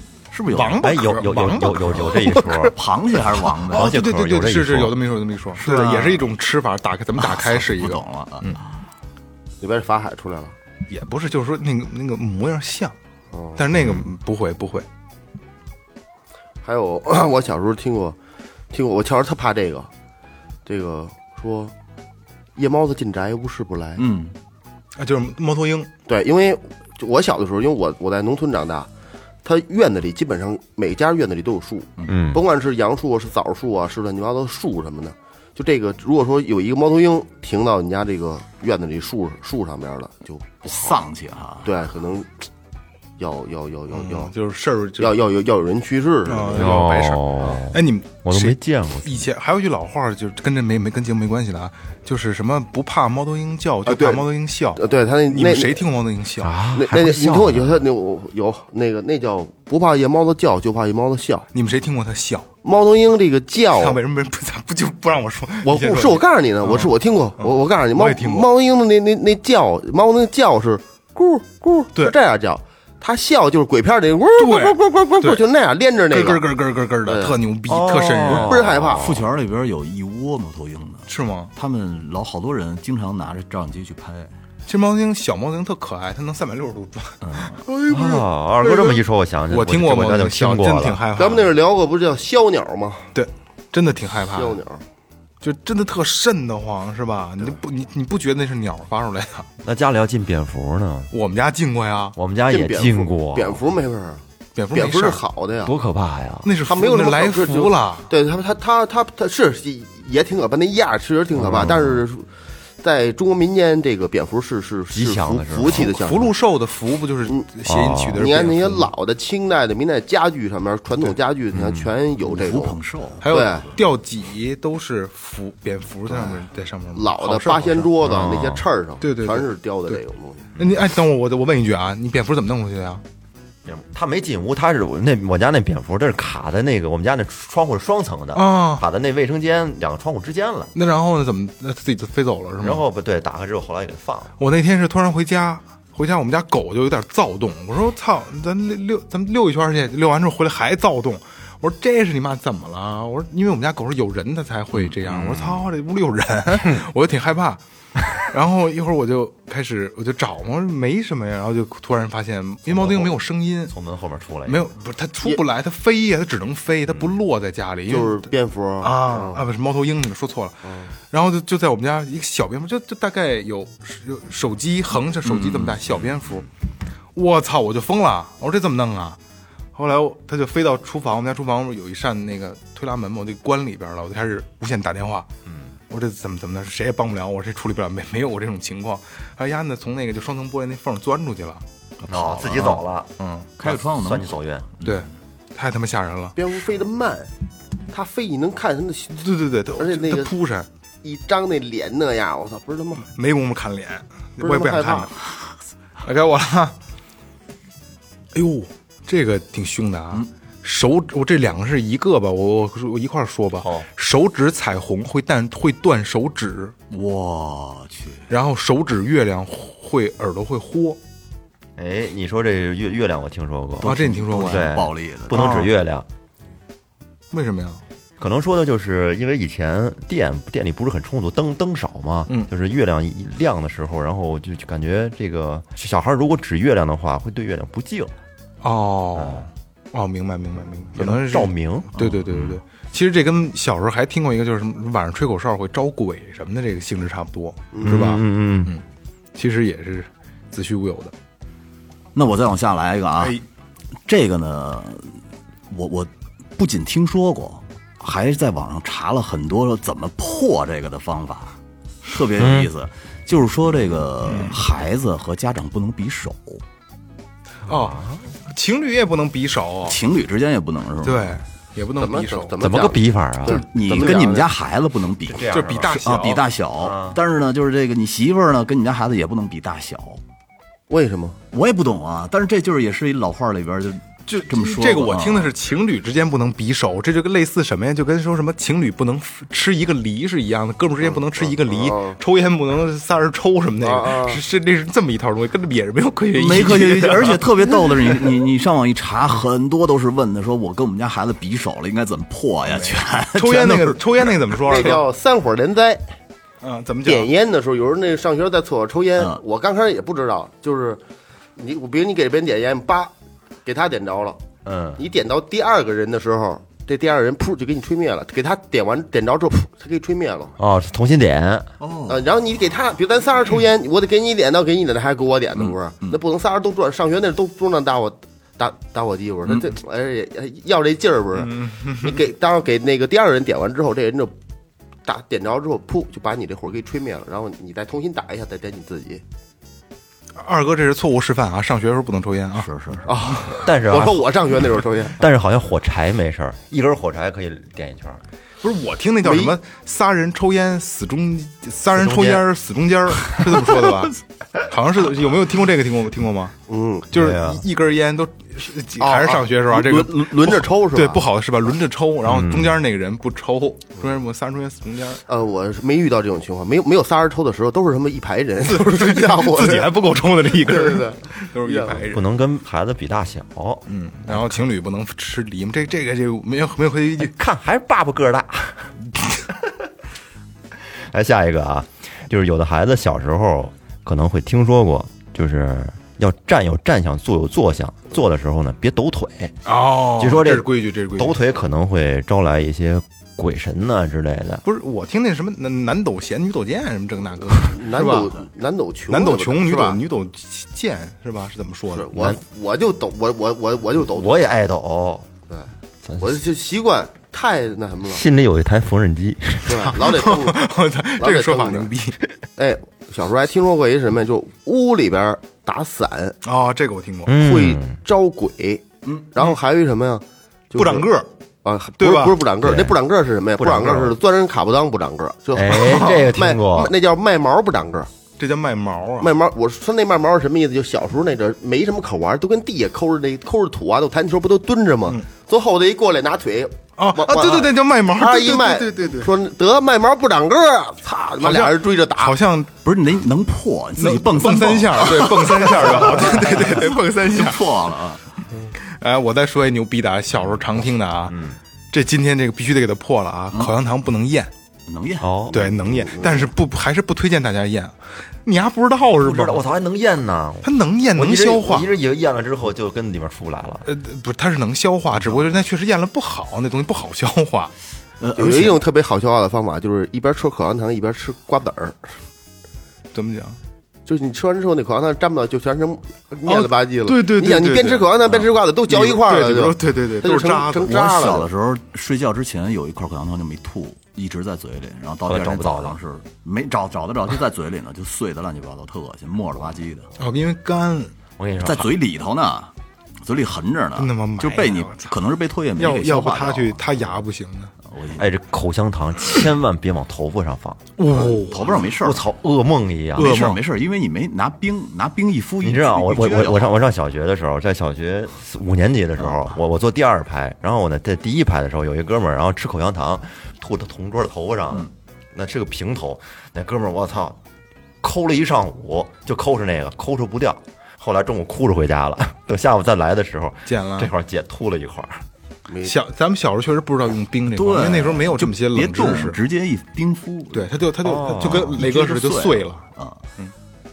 是不是有哎王八哦哎，有有有王八有有有这一 说，螃蟹还是王 八？螃蟹啊对对壳对有这对，一是是说啊有这么一说，有这么一说，是吧也是一种吃法。打开怎么打开是一不个，懂了。嗯，里边法海出来了，也不是就是说那个那个模样像，哦但是那个嗯不会不会。还有 我小时候听过， 听过我小时候特怕这个，这个说夜猫子进宅无事不来，嗯，啊，就是猫头鹰，对，因为就我小的时候，因为我我在农村长大，他院子里基本上每家院子里都有树，嗯甭管是杨树啊、是枣树啊，是乱七八糟的树什么的。就这个，如果说有一个猫头鹰停到你家这个院子里树树上边了，就丧气哈。对，可能要要要嗯嗯要要、就是事儿就要要有要有人去世似啊的。有白事儿。哦，哎，你们我都谁没见过。以前还有一句老话，就是跟这没没跟节目没关系的啊，就是什么不怕猫头鹰叫，就对怕猫头鹰笑。呃，对他那你那们谁听过猫头鹰笑？啊那那那，你听我觉得那我有那个那叫不怕夜猫子叫，就怕夜猫子笑。你们谁听过它笑？猫头鹰这个叫看，为什么不咋不就不让我说？哦我你先说是我告诉你呢，我是我听过，我我告诉你，猫我也听过猫头鹰的那那那叫，猫头鹰叫是咕咕，对就这样叫。它笑就是鬼片里咕咕对咕咕咕咕咕，对就那样连着那咯咯个，咯哦咯咯咯的，嗯特牛逼，哦特瘆人，倍儿害怕。富泉里边有一窝猫头鹰呢，是吗？他们老好多人经常拿着照相机去拍。其实猫头鹰小猫头鹰特可爱，它能三百六十度转。哎啊，二哥这么一说，我想起来，我听过哎我猫头就鹰笑，听真过挺了。害怕。咱们那是聊过，不是叫枭鸟吗？对，真的挺害怕的枭鸟，就真的特瘆得慌，是吧？你就不你你不觉得那是鸟发出来的？那家里要进蝙蝠呢，我们家进过呀，我们家进也蝙蝠进过，蝙蝠没事儿，蝙蝠蝙蝠没事是儿，好的呀。多可怕呀！那是它没有那那么来小个儿福了。对它它它它它是也挺可怕，那样确实挺可怕。嗯但是在中国民间，这个蝙蝠是是吉祥福的是吧福气的象福征。禄寿的福不就是谐音取的是蝙蝠吗？你看那些老的清代的、明代家具上面，传统家具嗯你看全有这福种捧寿，还有对吊几都是福蝙蝠在上面，在上面老的好事儿啊八仙。桌子那些翅儿上，对对对全是雕的这种东好西。事儿那你哎，等我我我问一句啊，你蝙蝠怎么弄出去的呀？他没进屋，他是我那我家那蝙蝠，这是卡在那个我们家那窗户是双层的，啊卡在那卫生间两个窗户之间了。那然后呢？怎么那自己就飞走了是吗？然后不对，打开之后后来给它放了。我那天是突然回家，回家我们家狗就有点躁动，我说操，咱遛遛，咱们遛一圈去，遛完之后回来还躁动。我说这是你妈怎么了？我说因为我们家狗是有人它才会这样。我说操，这屋里有人，我就挺害怕。然后一会儿我就开始我就找嘛，我说没什么呀。然后就突然发现，因为猫头鹰没有声音，从门后面出来，没有不是它出不来，它飞呀，它只能飞，它不落在家里，因为就是蝙蝠，啊啊，不是猫头鹰，你们说错了。嗯然后就就在我们家一个小蝙蝠，就就大概有有手机横着手机这么嗯大小蝙蝠，我操，我就疯了，我说这怎么弄啊？后来我它就飞到厨房，我们家厨房有一扇那个推拉门嘛，我就关里边了，我就开始无限打电话。嗯我说这怎么怎么的，谁也帮不了我，谁处理不了，没没有我这种情况。还有丫呢，从那个就双层玻璃那缝钻出去了，哦，自己走了，嗯，开个窗户算能你走运。嗯对，太他妈吓人了，蝙蝠飞得慢，它飞你能看它那对对对，它而且那个它扑闪，一张那脸那样，我操，不是他妈没工夫看脸，不我也是不那想么害看怕它。 来该我了啊。哎呦，这个挺凶的啊！手指，我这两个是一个吧？我我我一块儿说吧。好手指彩虹会断会断手指，我去，然后手指月亮会耳朵会豁哎，你说这月月亮我听说过，啊！这你听说过？对暴力的，不能指月亮，为什么呀？可能说的就是因为以前电电力不是很充足，灯灯少嘛，嗯就是月亮一亮的时候，然后就就感觉这个小孩如果指月亮的话，会对月亮不敬，哦，哦，明白明白明嗯白，可能是照。明。对对对对对，其实这跟小时候还听过一个，就是什么晚上吹口哨会招鬼什么的，这个性质差不多，是吧？嗯嗯，其实也是子虚乌有的。那我再往下来一个啊，哎这个呢，我我不仅听说过，还在网上查了很多怎么破这个的方法，特别有意嗯思。就是说，这个孩子和家长不能比手，哦，情侣也不能比手，情侣之间也不能是吧？，对，也不能怎么比手，怎么怎么个讲？比法啊就？是你怎么跟你讲们呢家孩子不能比，这样就是比大小啊，比大小。但是呢，就是这个你媳妇儿呢，跟你家孩子也不能比大小。为什么？我也不懂啊，但是这就是也是一老话里边就就这么说这个吧我啊听的是情侣之间不能比手，这就跟类似什么呀？就跟说什么情侣不能吃一个梨是一样的，哥们儿之间不能吃一个梨，哦抽烟不能仨人抽什么那个，是是那是这么一套东西，跟这也是没有科学依据，没科学依 据，的而且特别逗的是你，你你上网一查，很多都是问的，说我跟我们家孩子比手了，应该怎么破呀？全抽烟那全都个是抽烟那个怎么说那来？叫三火连灾。嗯，怎么讲？点烟的时候，有人那上学在厕所抽烟嗯，我刚开始也不知道，就是你，比如你给别人点烟，叭，给他点着了，嗯，你点到第二个人的时候，这第二个人噗就给你吹灭了，给他点完点着之后，噗，他给你吹灭了。哦，是同心点，呃，然后你给他，比如咱仨人抽烟，我得给你点到给你点的，还给我点的，不嗯是？那不能仨人都转，上学那都都让打我打打火机，不嗯是？那这哎也要这劲儿不是？ 你给当时给那个第二个人点完之后，这人就打点着之后，噗就把你这火给吹灭了，然后你再重新打一下，再点你自己。二哥这是错误示范啊！上学的时候不能抽烟啊！是是是，但是啊我说我上学那时候抽烟，但是好像火柴没事儿，一根火柴可以点一圈儿。不是我听那叫什么仨人抽烟死中，仨人抽烟死中 间儿，是这么说的吧？好像是有没有听过这个？听过听过吗？嗯，就是对啊一一根烟都是几哦还是上学时候啊，哦这个轮轮轮着抽是吧对，不好的是吧？轮着抽，然后中间那个人不抽，中间我三人抽烟死中间，呃，我是没遇到这种情况，没有没有仨人抽的时候，都是什么一排人， 都是大伙自己还不够抽的这一根对对儿对， 都是一排不人。能跟孩子比大小，嗯，然后情侣不能吃梨嘛，这这个就没有没有科学依据。看还是爸爸个儿 大。来下一个啊，就是有的孩子小时候可能会听说过，就是要站有站相，坐有坐相，坐的时候呢别抖腿，哦据说这这是规矩，这是规矩抖。腿可能会招来一些鬼神呐、之类的。不是我听那什么男男抖贤，女抖贱什么这个那个，男是吧抖男抖穷，啊男抖是穷，女抖吧？女抖贱是吧？是怎么说是的？我我就抖我我我我就抖我也爱抖，对，咱我就习惯太那什么 了，心里有一台缝纫 机，对吧？老得动。我操， 这个说法牛逼哎，小时候还听说过一什么，就屋里边打伞哦，这个我听过，嗯会招鬼，嗯，然后还有一什么呀？就是不长个儿，啊，对不是吧不是不长个儿，对那不长个儿是什么呀？不不长长个个儿儿是钻人卡布裆不长个儿，就哎这个卖听过 那叫卖毛不长个儿。这叫卖毛啊。卖毛，我说那卖毛是什么意思？就小时候那阵儿没什么可玩儿，都跟地下抠着那抠着土啊，都弹球不都蹲着吗？从后头一过来拿腿。嗯哦往啊，对对对，，叫卖毛，往二对一对卖，对对对，说得卖毛不长个儿，操他妈好像俩人追着打，好像不是你那能破，你自己能蹦蹦蹦三，下，对，蹦三下就好，对对对对，蹦三就下。破了啊！哎，我再说一牛逼的啊，小时候常听的啊，这今天这个必须得给它破了啊，口香糖不能咽，能咽，哦，对，能咽，但是不还是不推荐大家咽，你还不知道是不知道，我吧？操，还能咽呢，它能咽我能一直消化我一，直以为咽了之后就跟里面出不来了。呃，不是，它是能消化，只不过是那确实咽了不好，那东西不好消化。呃，有而一且种特别好消化的方法，就是一边吃口香糖一边吃瓜子儿，怎么讲？就是你吃完之后那口香糖沾不到，就全成面了吧唧了。哦对对对你想你对边对吃口香糖边吃瓜子都嚼一块儿了，对就对对对它都就是渣成子成我渣小的了。时候睡觉之前有一块口香糖就没吐，一直在嘴里，然后到后第来二找天不着早上是没找找得着，就在嘴里呢，就碎的乱七八糟，特恶心，沫了吧唧的，哦，因为干，我跟你说，在嘴里头呢，嘴里横着呢，真他妈埋就被你了我操可能是被唾液酶要给消要不化啊他掉去了他牙不行的，啊我哎，这口香糖千万别往头发上放，头发上没事儿我，操，噩梦一样。啊没事儿没事儿，因为你没拿冰拿冰一敷一，你知道，我一我撅就我我好上我上小学的时候，在小学四五年级的时嗯候，我我坐第二排，然后我呢在第一排的时候，有一哥们儿，然后吃口香糖，吐到同桌的头发嗯上，那是个平头，那哥们儿我操，抠了一上午就抠着那个，抠着不掉，后来中午哭着回家了，等下午再来的时候，捡了这块儿姐吐了一块儿， 小咱们小时候确实不知道用冰这块，对，因为那时候没有这么些别冷知动，识。直接一冰敷。对，他就他就哦他就跟雷哥似的就碎了。啊。嗯，